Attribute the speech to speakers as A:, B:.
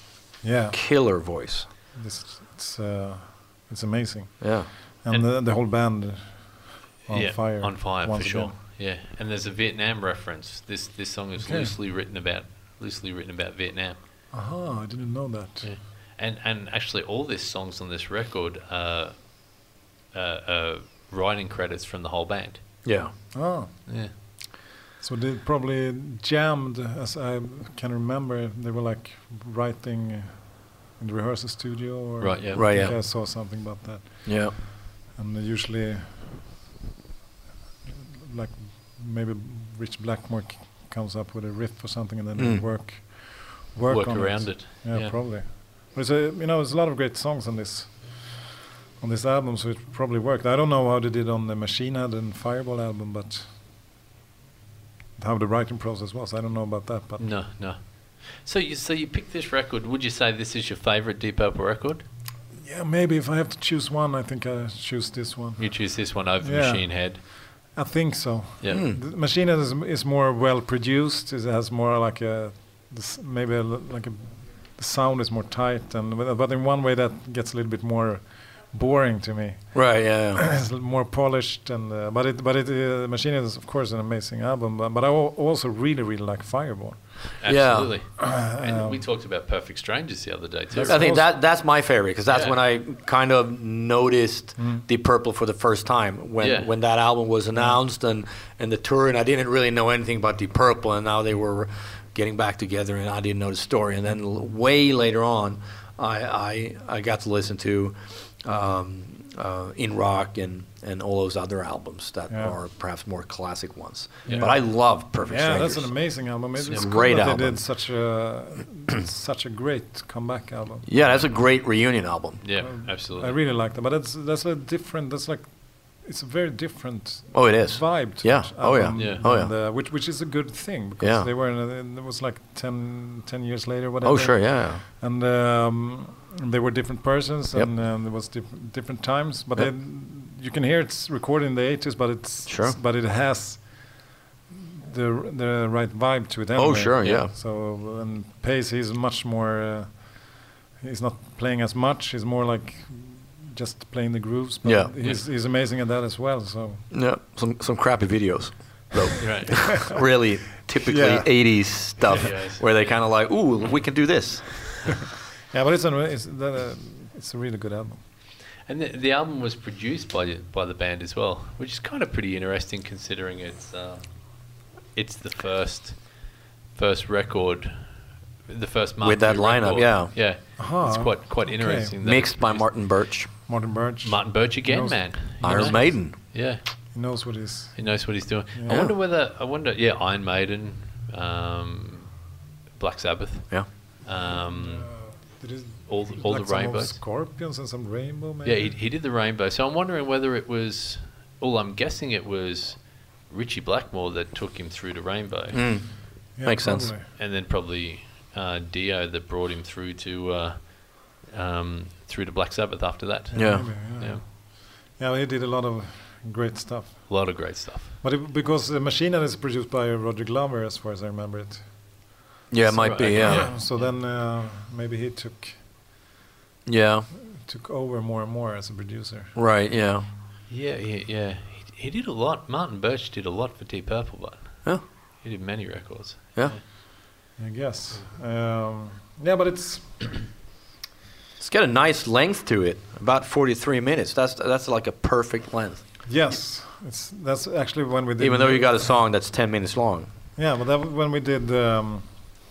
A: yeah.
B: Killer voice.
A: This, it's uh, it's amazing.
B: Yeah.
A: and,
C: And-
A: the, the whole band on
C: yeah,
A: fire.
C: On fire, for
A: once
C: sure.
A: again.
C: Yeah, and there's a Vietnam reference. This this song is
A: Okay.
C: loosely written about loosely written about Vietnam.
A: Aha, Ah, I didn't know that.
C: Yeah. And and actually, all these songs on this record are uh, uh, writing credits from the whole band.
B: Yeah.
A: Oh,
C: Yeah.
A: so they probably jammed, as I can remember. They were like writing in the rehearsal studio, or
C: Right, yeah.
B: Right,
A: I, think
B: yeah.
A: I saw something about that.
B: Yeah.
A: And they usually, like maybe Rich Blackmore c- comes up with a riff or something, and then they
B: Mm.
A: work work,
C: Work,
A: on
C: around it.
A: Yeah, probably. But it's a, you know, there's a lot of great songs on this on this album, so it probably worked. I don't know how they did on the Machine Head and Fireball album, but how the writing process was, I don't know about that. But
C: No, no. So you so you picked this record. Would you say this is your favorite Deep Purple record?
A: yeah, maybe if I have to choose one, I think I choose this one.
C: You choose this one over
A: Yeah.
C: Machine Head.
A: I think so.
C: Yeah.
A: The Machine Head is, is more well produced. It has more like a this, maybe a l like a the sound is more tight, and but but in one way that gets a little bit more boring to me.
B: Right. Yeah.
A: it's l- more polished and uh, but it but it uh, machine Head is of course an amazing album but, but i al- also really really like fireball
C: Absolutely. and we talked about Perfect Strangers the other day too.
B: I
C: right?
B: think that that's my favorite because that's
C: Yeah.
B: when I kind of noticed
A: Mm-hmm.
B: the purple for the first time when
C: Yeah.
B: when that album was announced and and the tour and I didn't really know anything about the purple and now they were getting back together and I didn't know the story and then l- way later on I I, I got to listen to um, uh, in rock and and all those other albums that
A: Yeah.
B: are perhaps more classic ones
C: Yeah.
B: but I love Perfect
A: yeah
B: Strangers
A: that's an amazing album it's,
B: It's a
A: cool
B: great
A: that they
B: album.
A: did such a such a great comeback album
B: yeah that's a great reunion album
C: Yeah, absolutely.
A: i really like that but that's that's a different that's like it's a very different
B: Oh, it is.
A: vibe. To
B: Yeah.
A: that
B: Oh, yeah.
A: album
C: Yeah.
B: Oh,
A: and, uh, which which is a good thing because
B: Yeah.
A: they were in a, and it was like 10, 10 years later whatever.
B: Oh, sure. Yeah.
A: And um, they were different persons
B: Yep.
A: and um, there was diff- different times, but
B: Yep.
A: then you can hear it's recorded in the eighties, but it's
B: Sure.
A: but it has the r- the right vibe to it.
B: Oh,
A: anyway.
B: sure, yeah.
A: So and Pace, he's much more. Uh, he's not playing as much. He's more like just playing the grooves. But
B: Yeah.
A: He's, he's amazing at that as well. So.
B: Yeah. Some some crappy videos. Though.
C: Right.
B: really typically
A: Yeah.
B: 80s stuff
C: Videos.
B: where they kind of like, ooh, we can do this.
A: Yeah, but it's a it's, uh, it's a really good album.
C: And the, the album was produced by the- by the band as well, which is kind of pretty interesting considering it's uh, it's the first first record, the first
B: With that
C: marquee
B: lineup,
C: record.
B: yeah. Uh-huh.
C: yeah,
A: Aha,
C: it's quite quite interesting. that
B: Mixed by
C: produced-
B: Martin Birch,
A: Martin Birch.
C: Martin Birch again,
A: Knows-
C: man. You know?
B: Iron Maiden.
C: Yeah,
A: He knows what he's.
C: he knows what he's doing. I
B: Yeah.
C: wonder whether I wonder. Yeah, Iron Maiden, um, Black Sabbath.
B: Yeah.
C: Um,
A: Did he-
C: All the- all
A: like
C: the
A: some old
C: rainbows.
A: Scorpions and some rainbow. Maybe?
C: Yeah, he, he did the rainbow. So I'm wondering whether it was. Well, I'm guessing it was Richie Blackmore that took him through to rainbow,
B: Mm.
A: Yeah,
B: Makes sense.
A: probably.
C: and then probably uh, Dio that brought him through to uh, um, through to Black Sabbath after that.
B: Yeah.
A: Maybe,
C: yeah,
A: yeah. Yeah, he did a lot of great stuff.
C: a lot of great stuff.
A: But it, because the Machine Head is produced by Roger Glover, as far as I remember it.
B: Yeah, it
C: So,
B: might be.
C: okay,
B: Yeah.
C: yeah.
A: So then uh, maybe he took
B: Yeah.
A: took over more and more as a producer.
B: Right. Yeah.
C: Yeah, yeah, yeah. He, he did a lot. Martin Birch did a lot for Deep Purple, but
B: Yeah.
C: he did many records.
B: Yeah.
A: I guess. Um, yeah, but it's
B: It's got a nice length to it, about 43 minutes. That's that's like a perfect length.
A: yes, it's that's actually when we did.
B: Even though you got a song that's 10 minutes long.
A: Yeah, but that was when we did um,